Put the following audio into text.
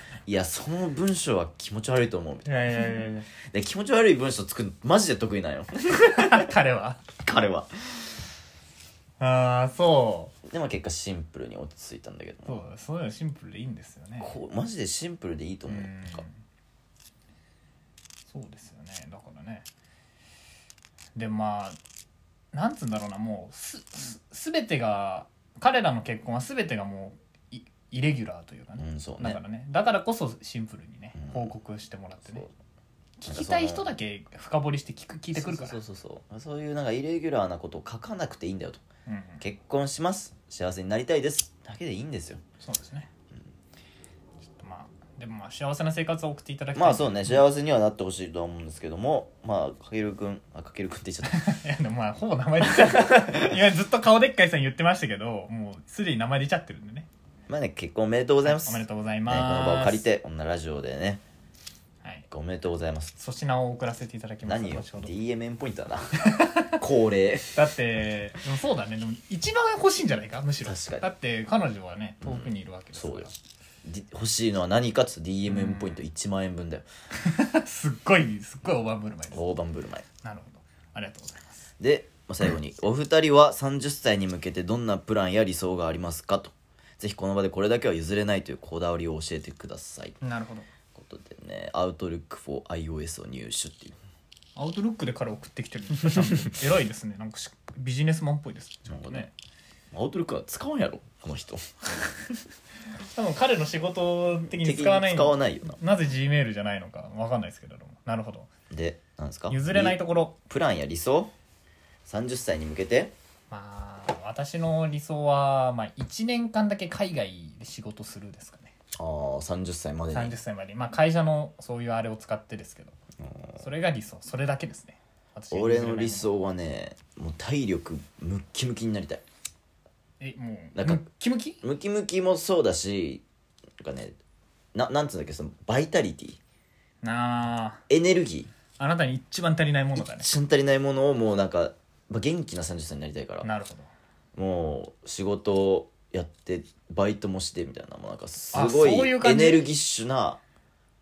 いやその文章は気持ち悪いと思うみたいいやいやいやいやな で気持ち悪い文章作るのマジで得意なんよ 彼は彼はああそでも結果シンプルに落ち着いたんだけうどそうそういうのシンプルでいいんですよねこうマジでシンプルでいいと思ううんなんかそうですよねだからねでまあなんつうんだろうなもうすす全てが彼らの結婚は全てがもうイイレギュラーというかね,、うんそうだねからねだからこそシンプルにね、うん報告してもらってねそう聞きたい人だけ深掘りして聞く聞いてくるからそうそうそうそうそういうなんかイレギュラーなことを書かなくていいんだよとうんうん結婚します幸せになりたいですだけでいいんですよそうですね、ちょっとまあでもまあ幸せな生活を送っていただきたいまあそうね幸せにはなってほしいとは思うんですけどもまあかけるくんあかけるくんって言っちゃった いやで もまあほぼ名前出ちゃういやずっと顔でっかいさん言ってましたけどもうすでに名前出ちゃってるんでねまあね結婚おめでとうございますおめでとうございねまこす、の場を借りてこんなラジオでねはいおめでとうございます粗品を送らせていただきま何したよ後ほど DMN ポイントだな恒例だってでもそうだねでも一番欲しいんじゃないかむしろ確かにだって彼女はね遠くにいるわけですそうよ D- 欲しいのは何かっつうと DMN ポイント1万円分だよ すっごいすっごい大盤振る舞いです大盤振る舞いなるほどありがとうございますで、まあ、最後に「お二人は30歳に向けてどんなプランや理想がありますか?」と「ぜひこの場でこれだけは譲れないというこだわりを教えてください」といなるほどうことでね「Outlook for iOS を入手」っていうアウトロックで彼送ってきてるんですよちゃんと偉いですねなんかしビジネスマンっぽいですちゃんとね Outlook は使わんやろこの人多分彼の仕事的に使わないん的に使わないよななぜ G メールじゃないのかわかんないですけれどもなるほどでなんですか譲れないりところプランや理想30歳に向けてまあ私の理想は、まあ、1年間だけ海外で仕事するですかねああ30歳までに30歳まで、まあ、会社のそういうあれを使ってですけどそれが理想それだけですね私が俺の理想はねもう体力ムッキムキになりたいえもうなんかムッキムキムキムキもそうだしなんかねななんつうんだっけそのバイタリティなあエネルギあなたに一番足りないものだねー一ん足りないものをもうなんか、まあ、元気な30歳になりたいからなるほどもう仕事をやってバイトもしてみたいなもうなんかすあごいそういうエ感じネルギッシュな